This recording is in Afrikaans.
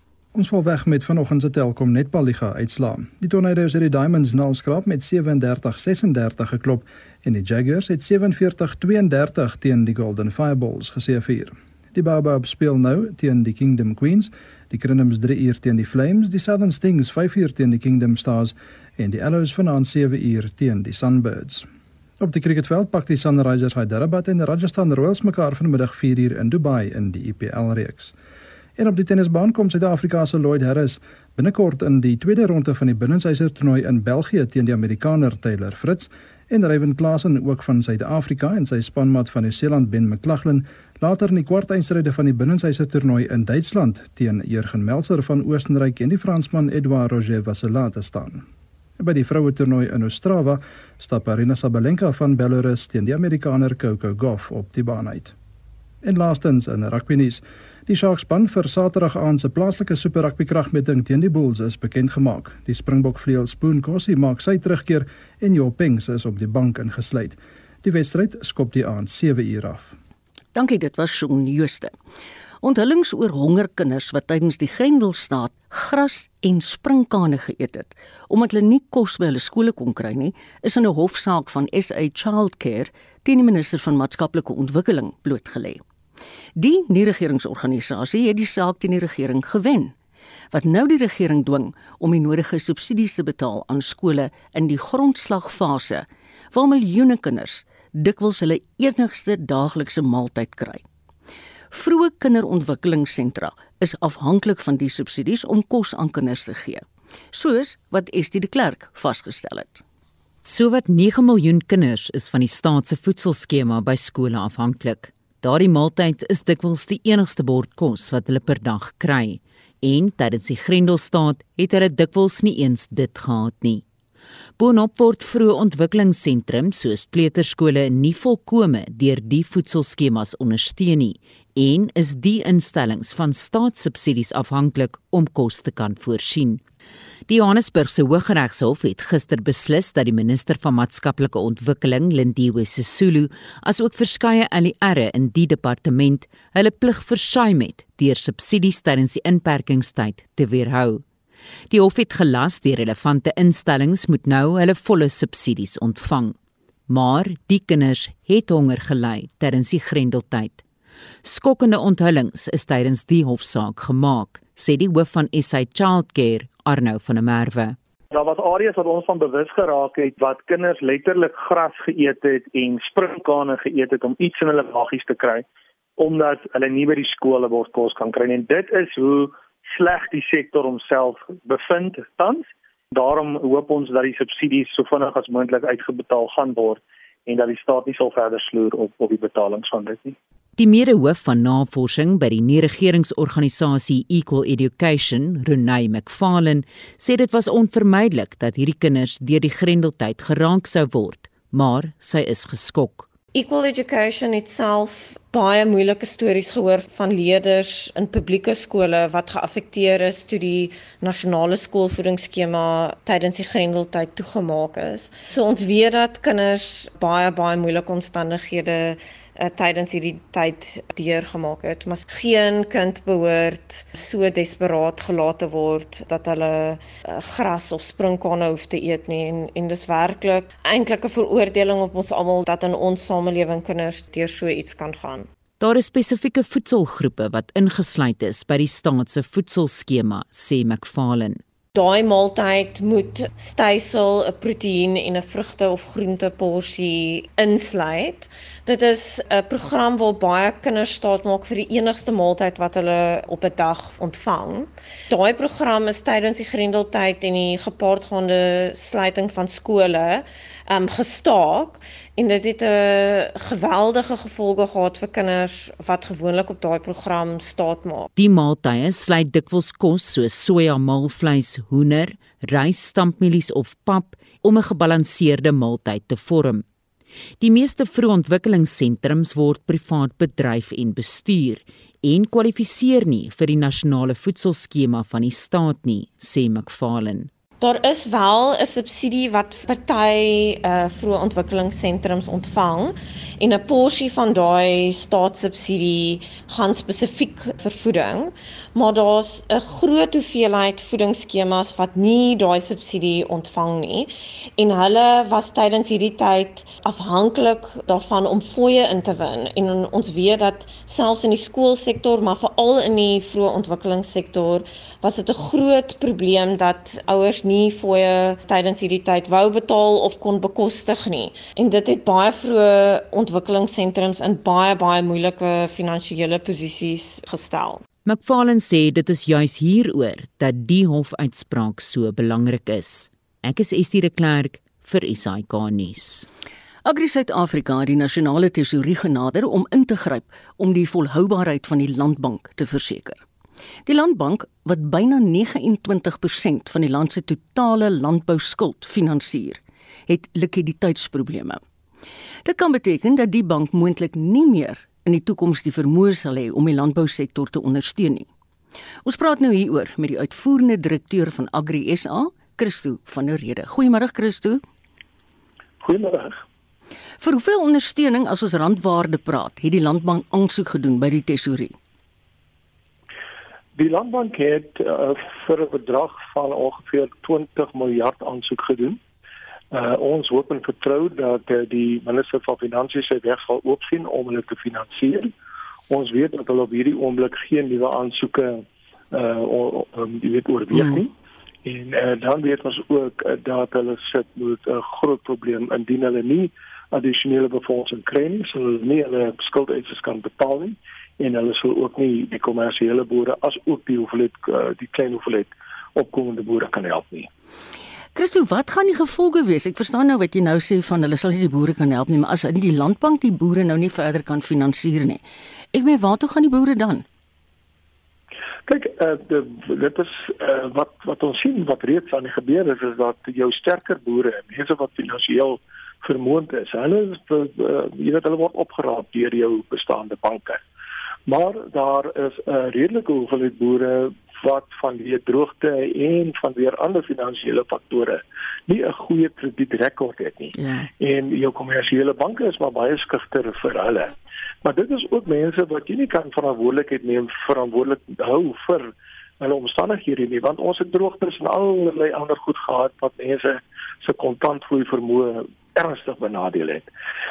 Ons val weg met vanoggend se Telkom Netballiga uitslaa. Die Tornadoes het die Diamonds nalskraap met 37-36 geklop en die Jaguars het 47-32 teen die Golden Fireballs geseëvier. Die Baobab speel nou teen die Kingdom Queens, die Crinums 3 uur teen die Flames, die Southern Stings 5 uur teen die Kingdom Stars en die Arrows vanaand 7 uur teen die Sunbirds. Op die cricketveld pak die Sunrisers Hyderabad en Rajasthan Royals mekaar vanmiddag 4 uur in Dubai in die IPL reeks. En op die tennisbaan kom Suid-Afrika se Lloyd Harris binnekort in die tweede ronde van die binnenshuiser toernooi in België teen die Amerikaner Taylor Fritz en Ryan Klassen ook van Suid-Afrika en sy spanmaat van Nieu-Seeland Ben McLaughlin later in die kwartfinale van die binnenshuiser toernooi in Duitsland teen Jurgen Melzer van Oostenryk en die Fransman Edouard Roger Vasselin te staan. By die vroue toernooi in Ostrava stap Arina Sabalenka van Belarus teen die Amerikaner Coco Gauff op die baan uit. En laastens in rugby nuus Die Sharkspan vir Saterdag aand se plaaslike Super Rugby kragmeting teen die Bulls is bekend gemaak. Die Springbok vleuel Spoon Kossie maak sy terugkeer en Jo Pengs is op die bank ingesluit. Die wedstryd skop die aand 7 uur af. Dankie, dit was Shaun Jooste. Onthullings oor hongerkinders wat tydens die Grendelstaat gras en springkane geëet het omdat hulle nie kos by hulle skole kon kry nie, is in 'n hofsaak van SA Childcare teen die minister van maatskaplike ontwikkeling blootgelê. Die nie-regeringsorganisasie het die saak teen die regering gewen wat nou die regering dwing om die nodige subsidies te betaal aan skole in die grondslagfase waar miljoene kinders dikwels hulle enigste daaglikse maaltyd kry. Vroeë kinderontwikkelingssentra is afhanklik van die subsidies om kos aan kinders te gee, soos wat Estie de Klerk vasgestel het. Sowat 9 miljoen kinders is van die staat se voedselskema by skole afhanklik. Daardie maaltyd is dikwels die enigste bord kos wat hulle per dag kry en tydens die Grendelstaat het hulle dikwels nie eens dit gehad nie. Boonop word vroeë ontwikkelingssentrums soos kleuterskole nie volkome deur die voedselskemas ondersteun nie en is die instellings van staatssubsidies afhanklik om kos te kan voorsien. Die Johannesburgse Hooggeregshof het gister beslis dat die minister van maatskaplike ontwikkeling, Lindiwe Sisulu, asook verskeie ALR in die departement hulle plig versuim het deur subsidies tydens die inperkingstyd te weerhou. Die hof het gelas die relevante instellings moet nou hulle volle subsidies ontvang. Maar die kinders het honger gely tydens die Grendeltyd. Skokkende onthullings is tydens die hofsaak gemaak, sê die hoof van SA Childcare, Arno van der Merwe. Daar was areas wat ons van bewus geraak het wat kinders letterlik gras geëet het en springkane geëet het om iets in hulle maggies te kry omdat hulle nie by die skole word kos kan kry nie. Dit is hoe sleg die sektor homself bevind tans. Daarom hoop ons dat die subsidies so vinnig as moontlik uitgebetaal gaan word en dat die staat nie sal verder sloer op op die betalings van dit nie. Die medehoof van navorsing by die nie-regeringsorganisasie Equal Education, Renay McFarlane, sê dit was onvermydelik dat hierdie kinders deur die Grendeltyd geraak sou word, maar sy is geskok. Equal Education itself baie moeilike stories gehoor van leerders in publieke skole wat geaffekteer is toe die nasionale skoolvoedingsskema tydens die Grendeltyd toegemaak is. So ons weet dat kinders baie baie moeilike omstandighede uh, tydens hierdie tyd deurgemaak het, maar geen kind behoort so desperaat gelaat te word dat hulle uh, gras of sprinkane hoef te eet nie en en dis werklik eintlik 'n veroordeling op ons almal dat in ons samelewing kinders deur so iets kan gaan. Daar is spesifieke voedselgroepe wat ingesluit is by die staat se voedselskema, sê McFarlane. Daai maaltyd moet stysel, 'n proteïen en 'n vrugte of groente porsie insluit. Dit is 'n program waar baie kinders staat maak vir die enigste maaltyd wat hulle op 'n dag ontvang. Daai program is tydens die Grendeltyd en die gepaardgaande sluiting van skole um gestaak en dit het 'n geweldige gevolge gehad vir kinders wat gewoonlik op daai program staat maak. Die maaltye sluit dikwels kos soos soja maalvleis, hoender, rys, stampmielies of pap om 'n gebalanseerde maaltyd te vorm. Die meeste vroegontwikkelingssentrums word privaat bedryf en bestuur en kwalifiseer nie vir die nasionale voedselskema van die staat nie, sê McFarlane. Daar is wel 'n subsidie wat party uh vroeë ontwikkelingssentrums ontvang en 'n porsie van daai staatssubsidie gaan spesifiek vir voeding, maar daar's 'n groot hoeveelheid voedingsskemas wat nie daai subsidie ontvang nie en hulle was tydens hierdie tyd afhanklik daarvan om fooie in te win en ons weet dat selfs in die skoolsektor, maar veral in die vroeë ontwikkelingssektor was dit 'n groot probleem dat ouers nie fooie tydens hierdie tyd wou betaal of kon bekostig nie. En dit het baie vroeë ontwikkelingssentrums in baie baie moeilike finansiële posisies gestel. McFarlane sê dit is juis hieroor dat die hofuitspraak so belangrik is. Ek is Estie de Klerk vir SAK nuus. Agri Suid-Afrika het die nasionale tesourie genader om in te gryp om die volhoubaarheid van die landbank te verseker. Die landbank wat byna 29% van die land se totale landbouskuld finansier, het likwiditeitsprobleme. Dit kan beteken dat die bank moontlik nie meer in die toekoms die vermoë sal hê om die landbousektor te ondersteun nie. Ons praat nou hieroor met die uitvoerende direkteur van Agri SA, Christo van der Rede. Goeiemôre Christo. Goeiemôre. Vir hoeveel ondersteuning as ons randwaarde praat, het die landbank aansoek gedoen by die tesourie? Die landbank het uh, vir 'n bedrag van ongeveer 20 miljard aansoek gedoen. Uh, ons hoop en vertrou dat uh, die minister van finansies sy weg sal oopsien om hulle te finansier. Ons weet dat hulle op hierdie oomblik geen nuwe aansoeke uh om die wet oorweeg nie. Mm. En uh, dan weet ons ook uh, dat hulle sit met 'n uh, groot probleem indien hulle nie addisionele befondsing kry nie, sal hulle nie hulle skuldeisers kan betaal nie en hulle sal ook nie die kommersiële boere as ook die hoeveelheid uh, die klein hoeveelheid opkomende boere kan help nie. Christo, wat gaan die gevolge wees? Ek verstaan nou wat jy nou sê van hulle sal nie die boere kan help nie, maar as in die landbank die boere nou nie verder kan finansier nie. Ek meen, waar toe gaan die boere dan? Kyk, uh, dit is uh, wat wat ons sien wat reeds aan die gebeur is is dat jou sterker boere, mense wat finansiëel vermoond is, hulle is uh, jy weet hulle word opgeraap deur jou bestaande banke Maar daar is 'n redelike hoeveelheid boere wat van die droogte en van weer ander finansiële faktore nie 'n goeie kredietrekord het nie. Ja. En jou kommersiële banke is maar baie skugter vir hulle. Maar dit is ook mense wat jy nie kan verantwoordelikheid neem verantwoordelik hou vir hulle omstandighede nie want ons het droogtes en allerlei ander goed gehad wat mense se kontantvloei vermoë ernstig benadeel het.